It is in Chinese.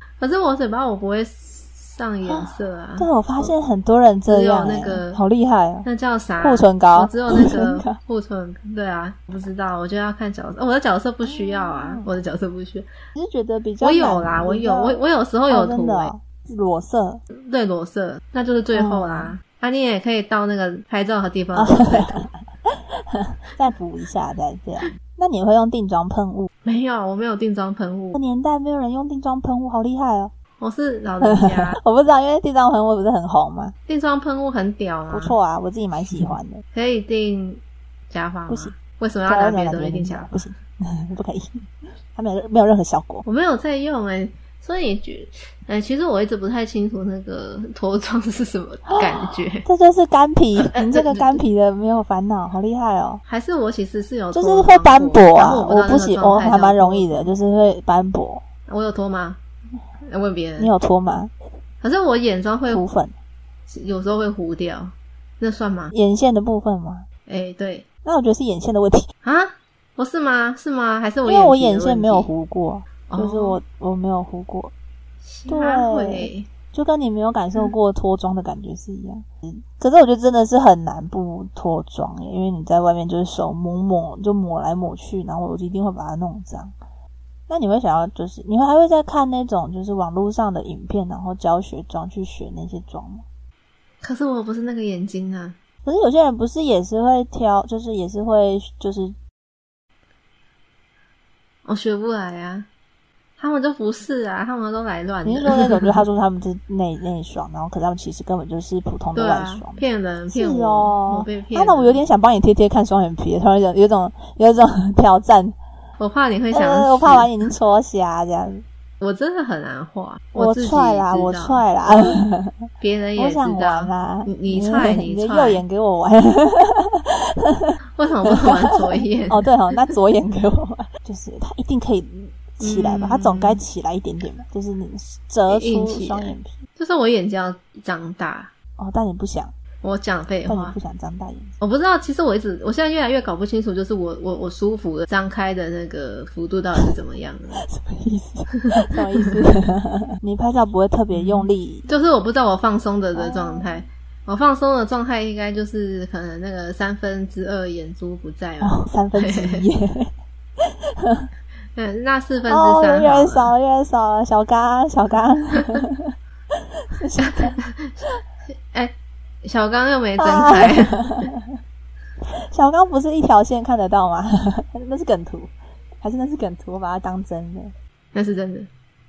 可是我嘴巴我不会上颜色啊，对，我发现很多人这样、只欸，有那个好厉害 哦。那叫啥？护唇膏我只有那护唇个 膏护唇，对啊，不知道，我就要看角色。哦我的角色不需要啊哦，我的角色不需要。只是觉得比较我有难啦，我比有，较我我有时候哦有真涂的哎、哦裸色，对裸色，那就是最后啦。啊，你也可以到那个拍照的 地方哦再涂。再补一下，再这样。 那你会用定妆喷雾？没有，我没有定妆喷这个雾，年代没有人用定妆喷雾，好厉害哦！我是老人 家。我不知道，因为定妆喷雾不是很红吗？定妆喷雾很屌啊，不，错啊，我自己蛮喜欢 的。可以定假发吗？不行，为什么要不知道拿为什么别的拿东西别定人假家发？ 不行，不可以， 它没有没有任何效果。我没有在用哎、所以觉，哎、其实我一直不太清楚那个脱妆是什么感觉， 这就是干 皮，你这个呃干皮的没有烦恼，好厉害哦！还是我其实是有就脱是会斑驳啊，我我不喜，我还蛮容易的。的，就是会斑驳。我有脱吗？要问别你人。有脱吗？可是我眼妆会涂粉有时候会糊掉，那算吗？眼线的部分吗？哎、对那我觉得是眼线的问题，啊，不是吗？是吗？还是我因为我皮的眼线问没有题，糊过，就是我我没有糊过，哦、啊对会就跟你没有感嗯受过脱妆的感觉是一样。嗯可是我觉得真的是很难不脱妆耶，因为你在外面就是手抹抹就抹来抹去，然后我一定会把它弄脏。那你会想要就是你会还会再看那种就是网络上的影片，然后教学妆去学那些妆吗？可是我不是那个眼睛啊。可是有些人不是也是会挑，就是也是会就是我学不来啊，他们都不是啊，他们都来乱的。你是说那种，就是他说他们是内内霜，然后可是他们其实根本就是普通的对外啊霜，。骗人是骗我，哦我被，骗啊了。那我有点想帮你贴贴看双眼皮，突然有有一种有一种挑战， 我怕你会想死，呃， 我怕把眼睛戳瞎这 样子。我真的很难画，我自己踹啦，知道我，踹啦，别人我也知想玩啊道。啦。你你踹 你你的踹右眼给我玩。为什么不能玩左眼？ 哦，对哦，那左眼给我玩， 就是他一定可以起来吧？他总该起来一点点吧？就是你折嗯硬出起来双眼皮。就是我眼睛要长大。哦，但你不想，我讲废但你话不，想张大眼睛。我不知道。其实我一直，我现在越来越搞不清楚，就是我我我舒服的张开的那个幅度到底是怎么样的。什么意思？ 什么意思？ 你拍照不会特别用力就是我不知道我放松的的状态。哦我放松的状态应该就是可能那个三分之二眼珠不在嘛，哦， 三分之一，嗯，那四分哦，越之三来越好了少，越来越少了，小刚， 小刚，哎、小刚又没睁开，哦 小刚不是一条线看得到吗？ 那是梗图，还是那是梗图？我把它当真的，那是真的。